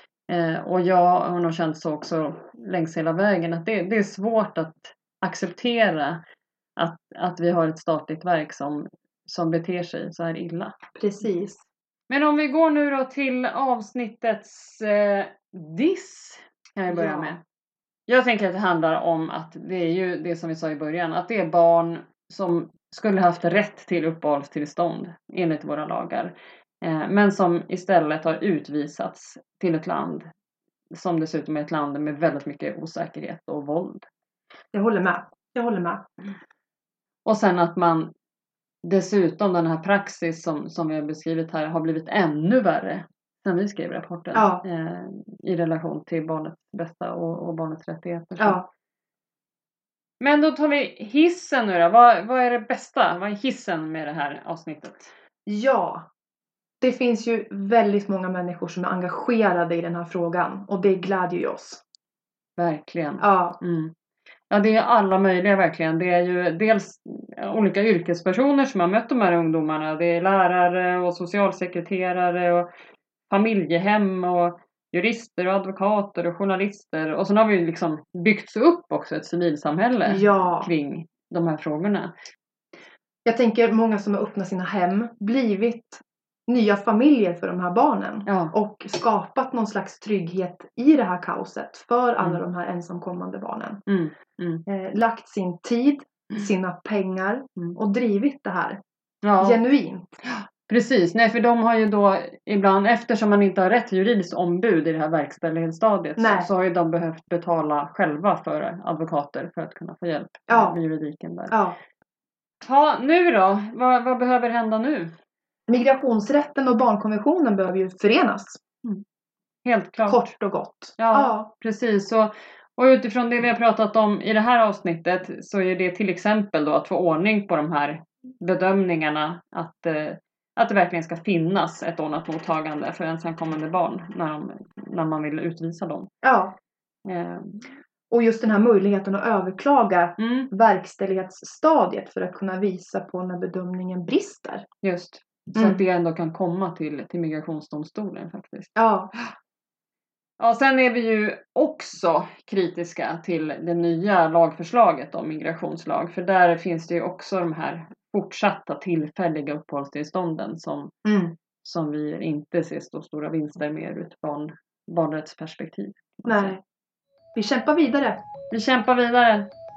Eh, och jag har nog känt så också längs hela vägen att det, det är svårt att acceptera att, att vi har ett statligt verk som, som beter sig så här illa. Precis. Men om vi går nu då till avsnittets eh, diss kan jag börja Ja. med. Jag tänker att det handlar om att det är ju det som vi sa i början, att det är barn som skulle haft rätt till uppehållstillstånd enligt våra lagar. Eh, men som istället har utvisats till ett land som dessutom är ett land med väldigt mycket osäkerhet och våld. Jag håller med. Jag håller med. Och sen att man dessutom den här praxis som, som vi har beskrivit här har blivit ännu värre sen vi skrev rapporten Ja. eh, i relation till barnets bästa och, och barnets rättigheter. Ja. Men då tar vi hissen nu då. Vad, vad är det bästa? Vad är hissen med det här avsnittet? Ja. Det finns ju väldigt många människor som är engagerade i den här frågan och det glädjer ju oss. Verkligen. Ja. Mm. Ja, det är alla möjliga verkligen. Det är ju dels olika yrkespersoner som har mött de här ungdomarna. Det är lärare och socialsekreterare och familjehem och jurister och advokater och journalister. Och sen har vi liksom byggts upp också ett civilsamhälle Ja. kring de här frågorna. Jag tänker många som har öppnat sina hem, blivit nya familjer för de här barnen. Ja, Och skapat någon slags trygghet i det här kaoset för alla Mm. de här ensamkommande barnen. mm, mm, Eh, lagt sin tid, sina pengar Mm. och drivit det här ja. genuint. Precis, nej för de har ju då ibland, eftersom man inte har rätt juridiskt ombud i det här verkställighetsstadiet Nej. så har ju de behövt betala själva för advokater för att kunna få hjälp Ja. med juridiken där. Ja. Ja, nu då? Vad, vad behöver hända nu? Migrationsrätten och barnkonventionen behöver ju förenas. Helt klart. Kort och gott. Ja. Precis, och, och utifrån det vi har pratat om i det här avsnittet så är det till exempel då att få ordning på de här bedömningarna att, eh, att det verkligen ska finnas ett ordnat mottagande för ensamkommande barn när, de, när man vill utvisa dem. ja. Eh, Och just den här möjligheten att överklaga mm, verkställighetsstadiet för att kunna visa på när bedömningen brister. just. Så Mm. att det ändå kan komma till, till migrationsdomstolen faktiskt. Ja, Ja, sen är vi ju också kritiska till det nya lagförslaget om migrationslag. För där finns det ju också de här fortsatta tillfälliga uppehållstillstånden som, mm. som vi inte ser så stora vinster med ur ett barn, barnrättsperspektiv. nej. Vi kämpar vidare. Vi kämpar vidare.